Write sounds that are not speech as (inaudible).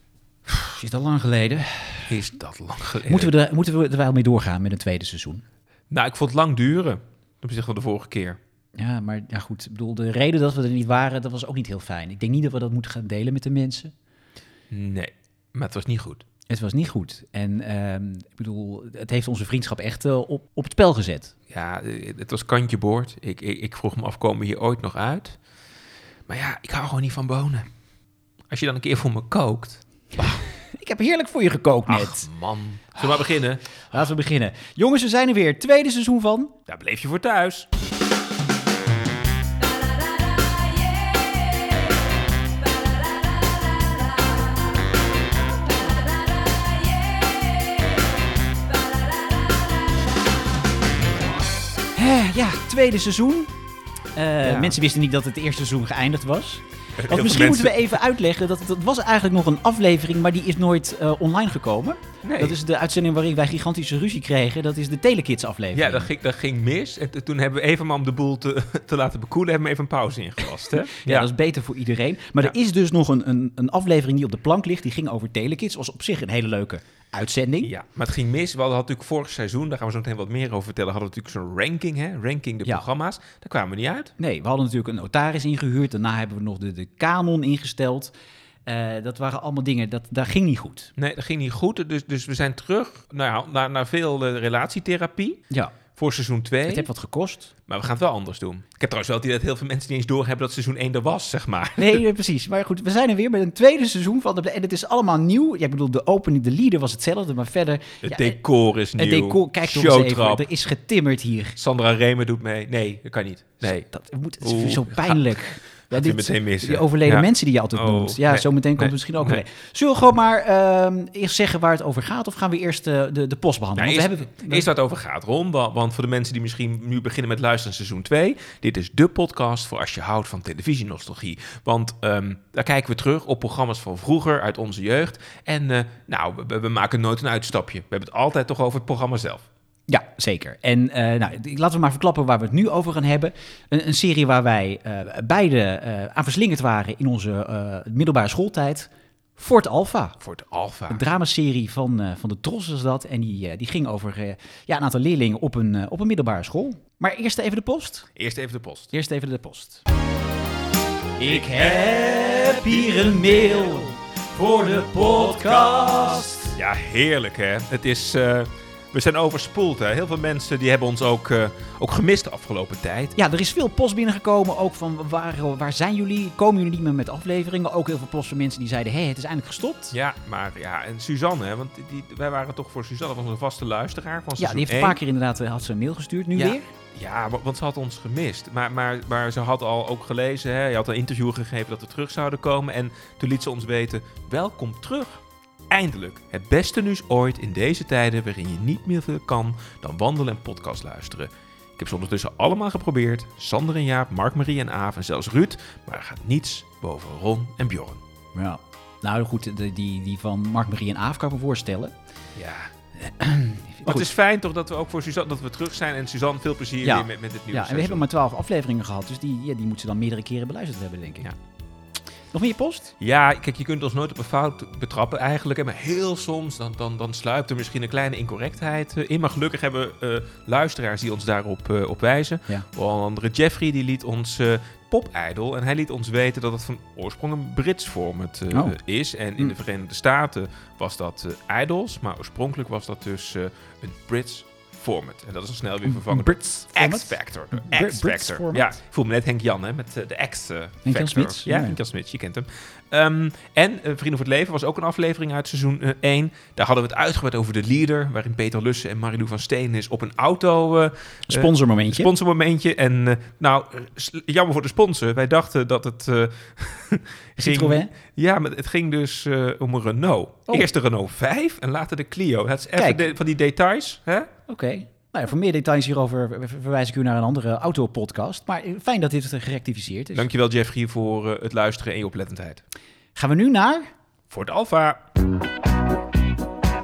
Is het al lang geleden? Is dat lang geleden? Eh, Moeten we, er, moeten we er wel mee doorgaan met een tweede seizoen? Nou, ik vond het lang duren. Op zich van de vorige keer. Ja, maar ja, goed. Ik bedoel, de reden dat we er niet waren, dat was ook niet heel fijn. Ik denk niet dat we dat moeten gaan delen met de mensen. Nee, maar het was niet goed. Het was niet goed. En ehm, ik bedoel, het heeft onze vriendschap echt eh, op, op het spel gezet. Ja, eh, het was kantje boord. Ik, ik, ik vroeg me af, komen we hier ooit nog uit? Maar ja, ik hou gewoon niet van bonen. Als je dan een keer voor me kookt. Ik heb heerlijk voor je gekookt net. Ach, man. Zullen we maar beginnen? Laten we beginnen. Jongens, we zijn er weer. Tweede seizoen van... Daar bleef je voor thuis. Hè, ja, tweede seizoen. Eh, Ja. Mensen wisten niet dat het eerste seizoen geëindigd was. Heel Want veel misschien moeten mensen- we even uitleggen dat dat was eigenlijk nog een aflevering, maar die is nooit eh, online gekomen. Nee. Dat is de uitzending waarin wij gigantische ruzie kregen. Dat is de Telekids aflevering. Ja, dat ging, dat ging mis. En t- toen hebben we even maar om de boel te, (laughs) te laten bekoelen, hebben we even een pauze ingelast. Hè? Ja, dat is beter voor iedereen. Maar er is dus nog een, een, een aflevering die op de plank ligt. Die ging over Telekids. Was op zich een hele leuke uitzending. Ja, maar het ging mis. We hadden natuurlijk vorig seizoen, daar gaan we zo meteen wat meer over vertellen, hadden we natuurlijk zo'n ranking, hè? ranking de Ja. programma's. Daar kwamen we niet uit. Nee, we hadden natuurlijk een notaris ingehuurd. Daarna hebben we nog de, de kanon ingesteld. Eh, dat waren allemaal dingen, dat, dat ging niet goed. Nee, dat ging niet goed. Dus, dus we zijn terug nou ja, naar, naar veel eh, relatietherapie Ja, voor seizoen 2. het heeft wat gekost. Maar we gaan het wel anders doen. Ik heb trouwens wel het idee dat heel veel mensen niet eens doorhebben dat seizoen 1 er was, zeg maar. Nee, (laughs) eh, precies. Maar goed, we zijn er weer met een tweede seizoen van. de- En het is allemaal nieuw. Ja, ik bedoel, de opening, de leader was hetzelfde, maar verder... Het ja, eh, decor is nieuw. het decor, kijk nog eens even. Showtrap. Er is getimmerd hier. Sandra Remer doet mee. Nee, dat kan niet. Nee. Dus Dat moet, het is Oeh, zo gaat- pijnlijk. ja, weer meteen missen. Die overleden Ja. mensen die je altijd Oh, noemt. Ja, nee, zo meteen komt nee, het misschien ook nee. weer. Zullen we gewoon maar ehm, eerst zeggen waar het over gaat? Of gaan we eerst eh, de, de post behandelen? Nou, Want eerst, we hebben, eerst waar het over gaat, Ron. wa- Want voor de mensen die misschien nu beginnen met luisteren naar seizoen 2. Dit is de podcast voor als je houdt van televisienostalgie. Want ehm, daar kijken we terug op programma's van vroeger, uit onze jeugd. En eh, nou, we- we, we maken nooit een uitstapje. We hebben het altijd toch over het programma zelf. Ja, zeker. En eh, nou, d- laten we maar verklappen waar we het nu over gaan hebben. Een, een serie waar wij eh beide eh, aan verslingerd waren in onze eh, middelbare schooltijd. Fort Alpha. Voor het Alfa. Een dramaserie van, eh, van de Tros was dat. En die, eh, die ging over eh, ja, een aantal leerlingen op een, eh, op een middelbare school. Maar eerst even de post. Eerst even de post. Eerst even de post. Ik heb hier een mail voor de podcast. Ja, heerlijk hè. Het is, eh, we zijn overspoeld hè. Heel veel mensen die hebben ons ook, eh, ook gemist de afgelopen tijd. Ja, er is veel post binnengekomen, ook van waar, waar zijn jullie? Komen jullie niet meer met afleveringen? Ook heel veel post van mensen die zeiden, hé, het is eindelijk gestopt. Ja, maar ja, en Suzanne, hè, want die, wij waren toch voor Suzanne, dat was onze vaste luisteraar van Ja, die seizoen heeft een één. paar keer inderdaad eh, had ze een mail gestuurd, nu Ja. weer. Ja, wa- want ze had ons gemist. Maar, maar, maar ze had al ook gelezen, hè, je had een interview gegeven dat we terug zouden komen. En toen liet ze ons weten, welkom terug. Eindelijk, het beste nieuws ooit in deze tijden waarin je niet meer veel kan dan wandelen en podcast luisteren. Ik heb ze ondertussen allemaal geprobeerd. Sander en Jaap, Mark, Marie en Aaf en zelfs Ruud. Maar er gaat niets boven Ron en Bjorn. Ja. Nou goed, de, die, die van Mark, Marie en Aaf kan ik me voorstellen. Ja. Maar Goed. het is fijn toch dat we ook voor Suzanne, dat we terug zijn. En Suzanne, veel plezier Ja. weer met, met het nieuwe Ja, en we hebben seizoen. maar twaalf afleveringen gehad, dus die, ja, die moeten ze dan meerdere keren beluisterd hebben, denk ik. Ja. Nog meer post? Ja, kijk, je kunt ons nooit op een fout betrappen eigenlijk. hè, Maar heel soms, dan, dan, dan sluipt er misschien een kleine incorrectheid eh, in. Maar gelukkig hebben we eh, luisteraars die ons daarop eh, op wijzen. Ja. Onder andere Jeffrey, die liet ons eh pop-idol. En hij liet ons weten dat het van oorsprong een Brits format eh, Oh. is. En in Hm. de Verenigde Staten was dat eh, idols. Maar oorspronkelijk was dat dus eh, een Brits format. En dat is al snel weer vervangen door Brits format? X-Factor. Br- Brits X-Factor. format? Ja, ik voel me net Henk Jan, hè, met eh, de X-Factor. Henk Jan Smits? Ja, Ja. Henk Jan Smits, je kent hem. Ehm, en eh, Vrienden voor het Leven was ook een aflevering uit seizoen 1. Daar hadden we het uitgebreid over de leader, waarin Peter Lussen en Marilou van Steen is op een auto eh, Sponsormomentje. sponsormomentje. En eh, nou, eh, s- jammer voor de sponsor. Wij dachten dat het eh, (laughs) ging... Citroën. Ja, maar het ging dus eh, om een Renault. Oh. Eerst de Renault 5 en later de Clio. Dat is even Kijk. de- van die details, hè? Oké. Nou ja, voor meer details hierover ver- ver- verwijs ik u naar een andere autopodcast. Maar eh, fijn dat dit eh, gerectificeerd is. Dankjewel Jeffrey voor eh, het luisteren en je oplettendheid. Gaan we nu naar... Voor het Alfa.